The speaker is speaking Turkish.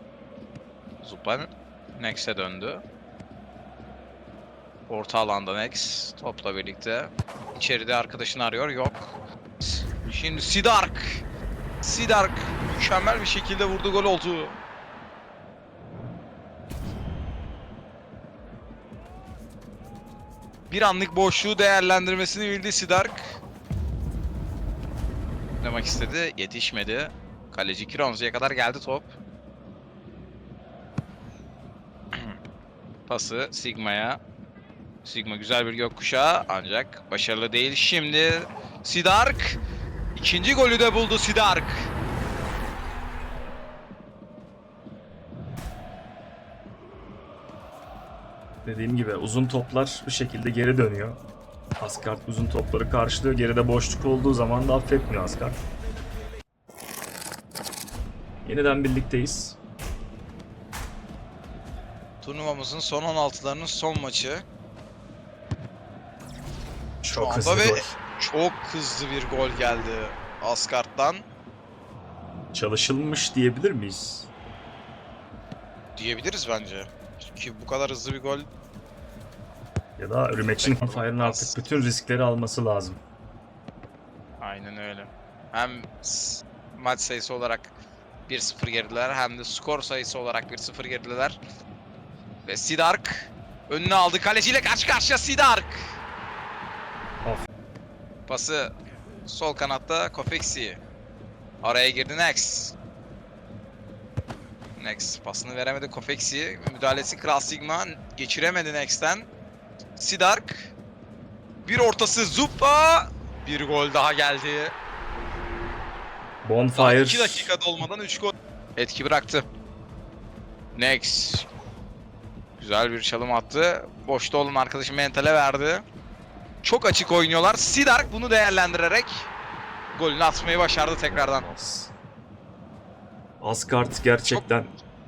Zupan Nex'e döndü. Orta alanda Nex topla birlikte. İçeride arkadaşını arıyor. Yok. Şimdi Sidark. Sidark mükemmel bir şekilde vurdu gol oldu. Bir anlık boşluğu değerlendirmesini bildi Sidark. Demek istedi. Yetişmedi. Kaleci Kironzu'ya kadar geldi top. Pası Sigma'ya. Sigma güzel bir gökkuşağı ancak başarılı değil. Şimdi Sidark ikinci golü de buldu Sidark. Dediğim gibi uzun toplar bir şekilde geri dönüyor. Asgard uzun topları karşılıyor. Geride boşluk olduğu zaman da affetmiyor Asgard. Yeniden birlikteyiz. Turnuvamızın son 16'larının son maçı. Çok hızlı ve gol. çok hızlı bir gol geldi Asgard'dan Çalışılmış diyebilir miyiz? diyebiliriz bence. Çünkü bu kadar hızlı bir gol Ya da Rematch'in Fire'ın artık bütün riskleri alması lazım. Aynen öyle. Hem maç sayısı olarak 1-0 geridiler hem de skor sayısı olarak 1-0 geridiler. Ve Sidark önüne aldı. Kaleciyle karşı karşıya Sidark. Of. Pası sol kanatta Kofeksi. Araya girdi Nex. Nex pasını veremedi Kofeksi. Müdahalesi Kral Sigma geçiremedi Nex'ten. Sidark. Bir ortası Zupa. Bir gol daha geldi. Daha Bonfire 2 dakikada olmadan 3 gol etki bıraktı. Next. Güzel bir çalım attı. Boşta olan arkadaşı mentale verdi. Çok açık oynuyorlar. Sidark bunu değerlendirerek golünü atmayı başardı tekrardan. As- Asgard gerçekten